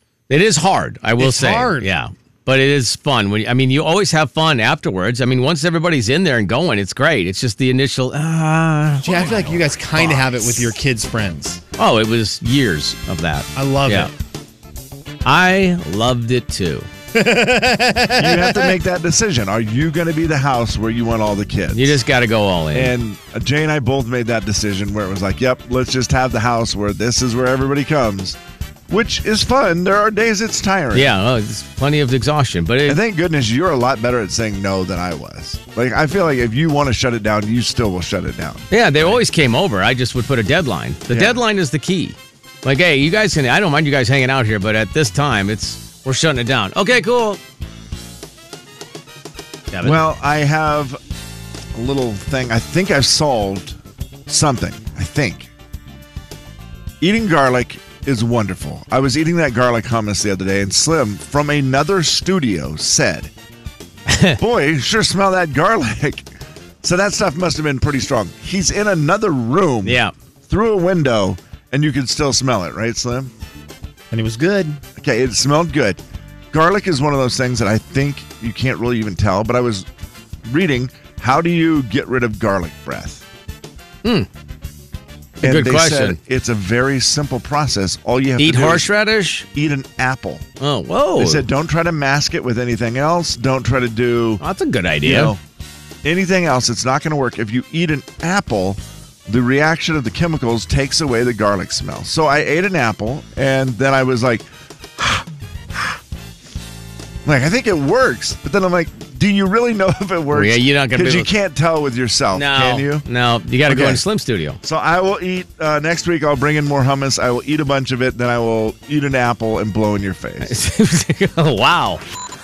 It is hard, I will It's say. hard. Yeah. But it is fun. When I mean, you always have fun afterwards. I mean, once everybody's in there and going, it's great. It's just the initial. ah. Gee, I feel like you guys kind of have it with your kids' friends. oh, it was years of that. I love Yeah. it. I loved it too. you have to make that decision. Are you going to be the house where you want all the kids? You just got to go all in. and uh, Jay and I both made that decision where it was like, "Yep, let's just have the house where this is where everybody comes." which is fun. There are days it's tiring. Yeah, well, it's plenty of exhaustion, but And thank goodness you're a lot better at saying no than I was. Like I feel like if you want to shut it down, you still will shut it down. Yeah, they always came over. I just would put a deadline. The deadline is the key. Like, hey, you guys can. I don't mind you guys hanging out here, but at this time, it's we're shutting it down. Okay, cool. Kevin? Well, I have a little thing. I think I've solved something. I think. Eating garlic is wonderful. I was eating that garlic hummus the other day, and Slim from another studio said, Boy, you sure smell that garlic. So that stuff must have been pretty strong. He's in another room. Yeah. Through a window, and you can still smell it, right, Slim? And it was good. Okay, it smelled good. Garlic is one of those things that I think you can't really even tell, but I was reading how do you get rid of garlic breath? Hmm. And Good they question. said it's a very simple process. All you have Eat to do horseradish. Is eat an apple. Oh, whoa! They said don't try to mask it with anything else. Don't try to do. that's a good idea. anything else, it's not going to work. If you eat an apple, the reaction of the chemicals takes away the garlic smell. So I ate an apple, and then I was like, like I think it works, but then I'm like, do you really know if it works? yeah, you're not gonna be because you able to- can't tell with yourself, no, can you? no, you got to go Okay. in Slim Studio. So I will eat uh, next week. I'll bring in more hummus. I will eat a bunch of it. Then I will eat an apple and blow in your face. Oh, wow.